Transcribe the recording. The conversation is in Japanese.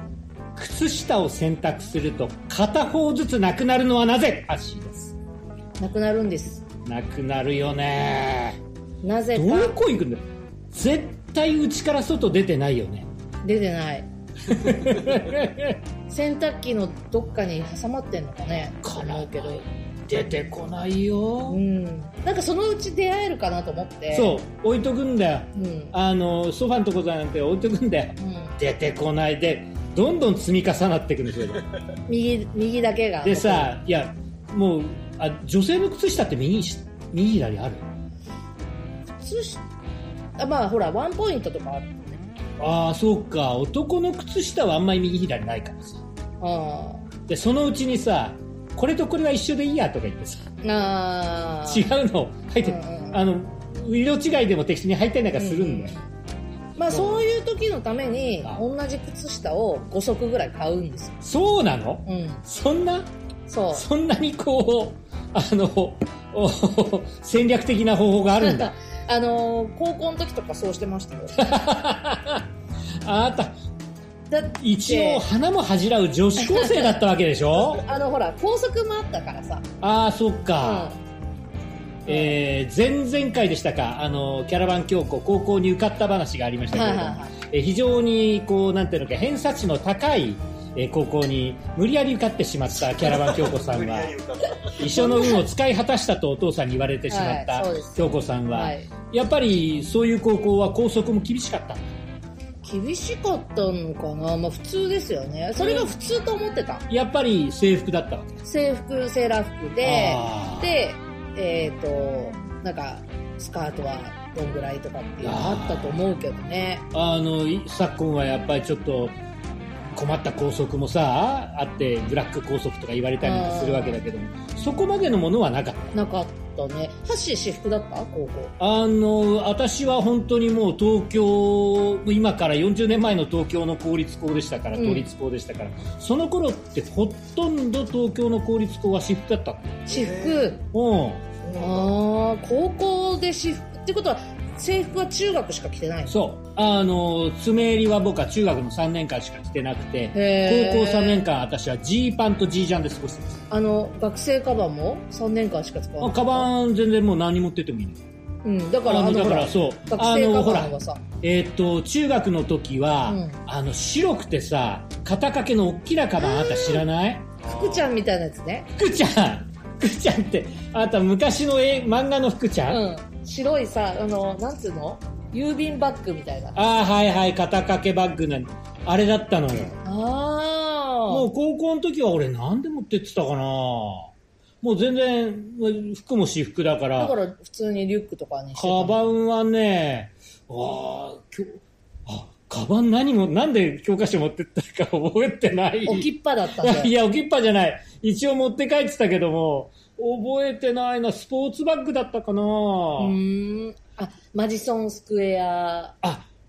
靴下を選択すると片方ずつなくなるのはなぜパッシーですなくなるんですなくなるよねなぜどかこ行くんだよ絶対うちから外出てないよね出てない 洗濯機のどっかに挟まってんのかねかな思うけど出てこないうんよ、なんかそのうち出会えるかなと思ってそう置いとくんだよう、うんあのソファのとこだなんて置いとくんだようん、出てこないでどんどん積み重なっていくんですよ右右だけがでさいやもうあ女性の靴下って右し右左ある靴下あまあほらワンポイントとかあるもんねああそうか男の靴下はあんまり右左ないからさあでそのうちにさこれとこれは一緒でいいやとか言ってさーあー違うの入って、うんうんあの色違いでも適当に入ったりなんかするんだよ、まあそういう時のためにあ同じ靴下を5足ぐらい買うんですよそうなのうんそんなそうそんなにこうあのお戦略的な方法がある んだあのー高校の時とかそうしてましたよあなただって一応花も恥じらう女子高生だったわけで しょあのほら校則もあったからさああそっか、うんえー前々回でしたかあのキャラバン教皇高校に受かった話がありましたけれども、はいはいはいえー非常にこうなんていうのか偏差値の高い、えー高校に無理やり受かってし まったキャラバン教皇さんは一生の運を使い果たしたとお父さんに言われてしまっはいたそうです教皇さんは、はいやっぱりそういう高校は校則も厳しかった厳しかったのかなまあ普通ですよねそれが普通と思ってたやっぱり制服だったわけ制服セーラー服であーでえっ、となんかスカートはどんぐらいとかっていうのあったと思うけどねあのい昨今はやっぱりちょっと困った校則もさあってブラック校則とか言われたりなんかするわけだけどもそこまでのものはなかったなかったねハッシー私服だった高校あの私は本当にもう東京今から40年前の東京の公立校でしたからうん都立校でしたから、その頃ってほとんど東京の公立校は私服だった私服、のああ高校で私服ってことは制服は中学しか着てないうんのそうあの爪襟は僕は中学の3年間しか着てなくてへー高校3年間私はジーパンとジージャンで過ごしてましたあの学生カバンも3年間しか使わなあいカバン全然もう何持ってってもいいのうんだからああののだほかららそう学あ生カのほバらンはさえーっと中学の時は、うんあの白くてさ肩掛けの大きなカバンあった知らない福ちゃんみたいなやつね福ちゃん福ちゃんってあなた昔の絵漫画の福ちゃん、あうん白いさあのなんつうの郵便バッグみたいなあーはいはい肩掛けバッグなんあれだったのよあもう高校の時は俺なんで持ってってたかなもう全然服も私服だかあ。だらから普通にリュックとかにしてたカバンはね、ああ、今日、あ、カバン何も、なんで教科書持ってったか覚えてない。置きっぱだったんいで。や、置きっぱじゃない。一応持って帰ってたけども、覚えてないな、スポーツバッグだったかな。うーん。あ、マジソンスクエア。あ、